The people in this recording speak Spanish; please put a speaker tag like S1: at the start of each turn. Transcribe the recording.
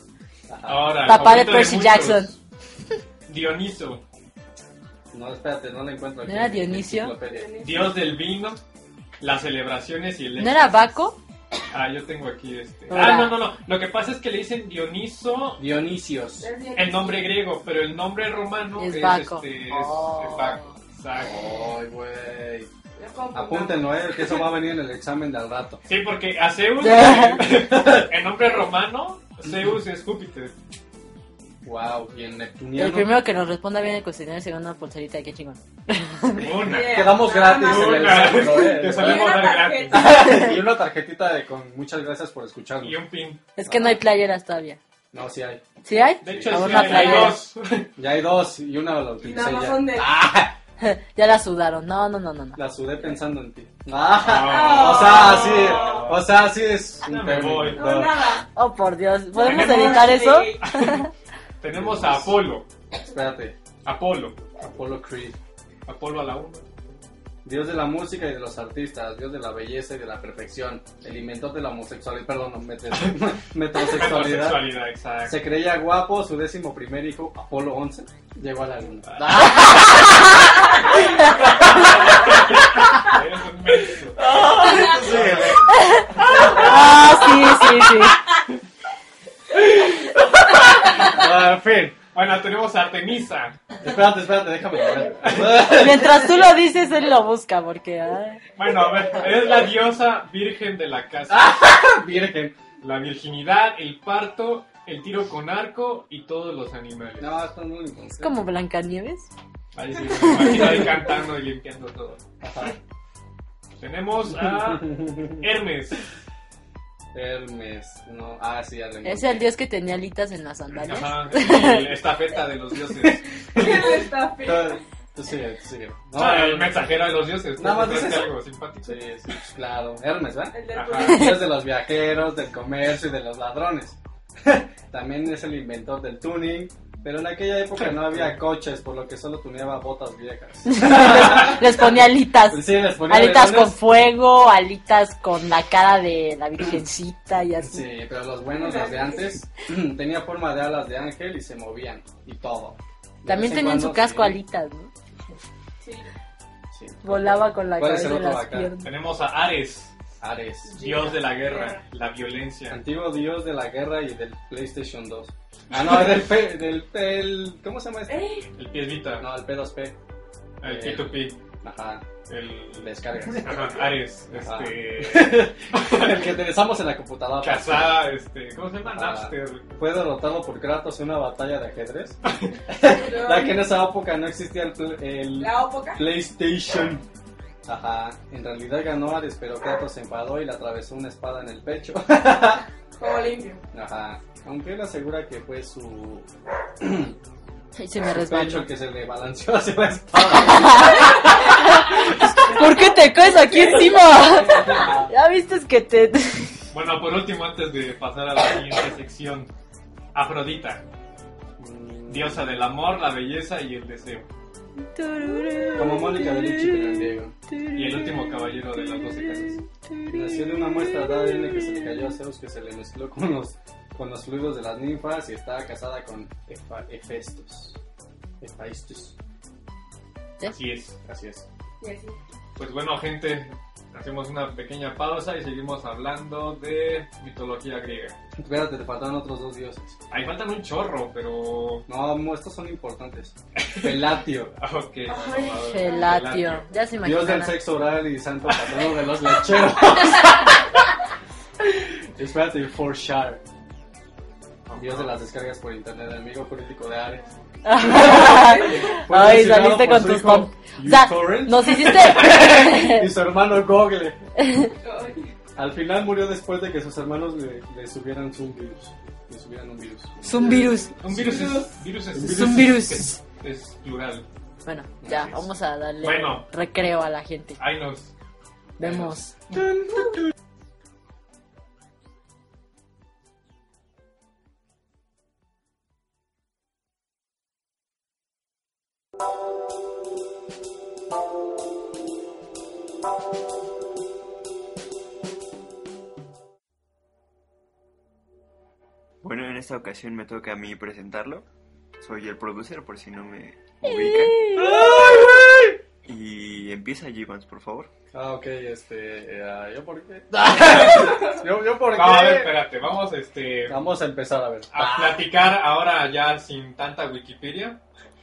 S1: Ahora, el
S2: Papá de
S1: favorito
S2: Percy
S1: muchos,
S2: Jackson.
S1: Dioniso,
S3: No, espérate, no la encuentro. aquí
S2: ¿No era
S3: en la
S2: Dionisio?
S3: enciclopedia.
S1: dios del vino, las celebraciones y el
S2: ¿No era Baco?
S1: Ah, yo tengo aquí este.
S2: Ahora.
S1: Ah, no, no, no. Lo que pasa es que le dicen Dioniso
S3: Dionisios.
S4: Es bien-
S1: el nombre griego, pero el nombre romano
S2: Es
S1: es,
S2: Baco.
S1: este es,
S2: Oh.
S1: es Baco. Exacto.
S3: Ay, güey.
S4: Lo compro,
S3: Apúntenlo, eh, que eso va a venir en el examen de al rato.
S1: Sí, porque a Zeus, el nombre romano, Zeus es Júpiter.
S3: Wow, y en
S2: El
S3: Neptuniano.
S2: primero que nos responda bien el cuestionario se gana una pulserita. Qué chingón.
S4: ¿no?
S1: Una.
S4: Bien,
S3: Quedamos
S4: nada
S3: gratis
S4: más.
S3: en
S1: Una.
S3: Ah, el
S1: Te
S4: Y
S1: sabemos
S4: una
S1: dar gratis.
S4: tarjeta.
S3: Y una tarjetita de con muchas gracias por escucharnos.
S1: Y un pin.
S2: Es
S3: Ah.
S2: que no hay playeras todavía.
S3: No, sí hay.
S2: ¿Sí hay?
S1: De hecho,
S2: A
S1: sí,
S2: ver,
S1: hay
S2: la playera.
S1: dos.
S3: Ya hay dos y una la utilicé
S4: Nada más
S3: ya.
S4: son de-
S3: Ah,
S2: Ya la sudaron. No, no, no, no. no.
S3: la sudé pensando en ti. Ah,
S1: Ah,
S3: o sea, sí, o sea, sí es un
S1: Ya me
S3: término.
S1: voy.
S4: No, nada.
S2: Oh, por Dios. ¿Podemos
S1: Tenemos-
S2: editar eso?
S4: Sí.
S1: Tenemos a Apolo.
S3: Espérate,
S1: Apolo.
S3: Apollo Creed.
S1: Apolo a la 1.
S3: Dios de la música y de los artistas, Dios de la belleza y de la perfección, el inventor de la homosexualidad, perdón, no, mete- metrosexualidad.
S1: Sexualidad, exacto.
S3: Se creía guapo, su décimo primer hijo, Apolo Ah, 11, llegó a la luna.
S1: Eres un menso.
S2: Ah, sí, sí, sí.
S3: Ah, en fin,
S1: Bueno, tenemos a Artemisa.
S3: espérate, espérate, déjame ver.
S2: Mientras tú lo dices, él lo busca. Porque. ah, ay.
S1: Bueno, a ver, es la diosa virgen de la casa.
S3: Virgen,
S1: La virginidad, el parto el tiro con arco y todos los animales.
S3: No, están muy
S2: Es como Blancanieves.
S1: Ahí sí, me imagino ahí cantando y limpiando todo.
S3: Ajá.
S1: Tenemos a Hermes.
S3: Hermes, no. Ah, sí, ya lo
S2: Es
S3: encontré.
S2: el dios que tenía alitas en las sandalias.
S1: Ajá, el estafeta de los dioses.
S4: Está feo.
S3: Tú- Tú sigue, tú sigue. No,
S1: Ah, el mensajero de los dioses.
S3: Nada más
S1: ¿Te parece
S3: dices-
S1: algo simpático.
S3: Sí, sí, claro. Hermes, ¿verdad?
S4: El del
S1: Ajá.
S4: pulgar.
S3: Es de los viajeros, del comercio y de los ladrones. También es el inventor del tuning, pero en aquella época no había coches, por lo que solo tuneaba botas viejas.
S2: Les ponía alitas.
S3: Sí, les ponía
S2: Alitas con
S3: velones.
S2: fuego, alitas con la cara de la virgencita y así.
S3: Sí, pero los buenos, los de antes, tenía forma de alas de ángel y se movían y todo. De
S2: También
S3: vez en
S2: tenía en su
S3: cuando,
S2: casco
S3: sí,
S2: alitas, ¿no?
S4: Sí.
S3: sí.
S2: Volaba con la
S3: ¿Cuál es
S2: cabeza
S3: el
S2: de
S3: otro
S2: las
S3: acá?
S2: piernas.
S1: Tenemos a Ares,
S3: Ares,
S1: dios de la guerra, la violencia.
S3: antiguo dios de la guerra y del PlayStation 2. Ah, no, del P, del P, el- ¿cómo se llama este?
S4: Eh,
S1: El piedvita,
S3: No, eh, el P2P.
S1: el P2P,
S3: Ajá,
S1: el...
S3: descargas.
S1: Ajá, Ares,
S3: Ajá.
S1: este...
S3: el que utilizamos en la computadora.
S1: Casada, este... ¿Cómo se llama?
S3: Ajá.
S1: Napster.
S3: Fue derrotado por Kratos en una batalla de ajedrez.
S4: pero-
S3: Ya que en esa época no existía el, pl- el
S4: La ópoca.
S3: PlayStation. Ajá, en realidad ganó Ares, pero Kratos se enfadó y le atravesó una espada en el pecho.
S4: Como limpio.
S3: Ajá, aunque él asegura que fue su
S2: Ay, se me
S3: pecho
S2: resbaló.
S3: el que se le balanceó hacia la espada.
S2: ¿Por qué te caes aquí encima? ya viste que te...
S1: Bueno, por último, antes de pasar a la siguiente sección, Afrodita,
S3: Mm,
S1: diosa del amor, la belleza y el deseo.
S3: Como Mónica Bellucci, pero en griego.
S1: Y el último caballero de las doce casas.
S3: Nació de una muestra de ADN que se le cayó a Zeus, que se le mezcló con los, con los fluidos de las ninfas y estaba casada con Hefa- Hefestos. Hefaistos,
S1: Así es.
S3: así es.
S4: Y así.
S1: Pues bueno, gente, hacemos una pequeña pausa y seguimos hablando de mitología griega.
S3: Espérate, te faltan otros dos dioses.
S1: Ahí faltan un chorro, pero...
S3: No, mo- estos son importantes. Pelatio,
S1: Ah, Ok.
S4: Ay,
S2: Gelatio. Ya se
S3: dios del
S2: imaginan.
S3: sexo oral y santo patrono de los lecheros. Espérate, Forshar, dios de las descargas por internet, amigo jurídico de Ares. Fue
S2: Ay,
S3: mencionado
S2: saliste
S3: por
S2: con
S3: su
S2: tus
S3: hijo,
S2: pom- O sea,
S3: uTorrent,
S2: nos hiciste...
S3: y su hermano Google.
S4: Ay.
S3: Al final murió después de que sus hermanos le, le subieran un virus. Le subieran un virus.
S2: es un virus.
S1: Un virus es... Virus es,
S2: Es un virus.
S1: es plural.
S2: Bueno, ya, vamos a darle
S1: Bueno.
S2: recreo a la gente.
S1: Ay, nos...
S2: Vemos.
S5: Bueno, en esta ocasión me toca a mí presentarlo. Soy el producer, por si no me
S2: Eh.
S5: ubican. Y empieza Givans, por favor.
S3: Ah, ok, este. eh, ah, ¿Yo por qué? ¿Yo, yo por qué?
S1: No, a ver, espérate, vamos este...
S3: Vamos a empezar a ver.
S2: Ah,
S1: a platicar ahora ya sin tanta Wikipedia.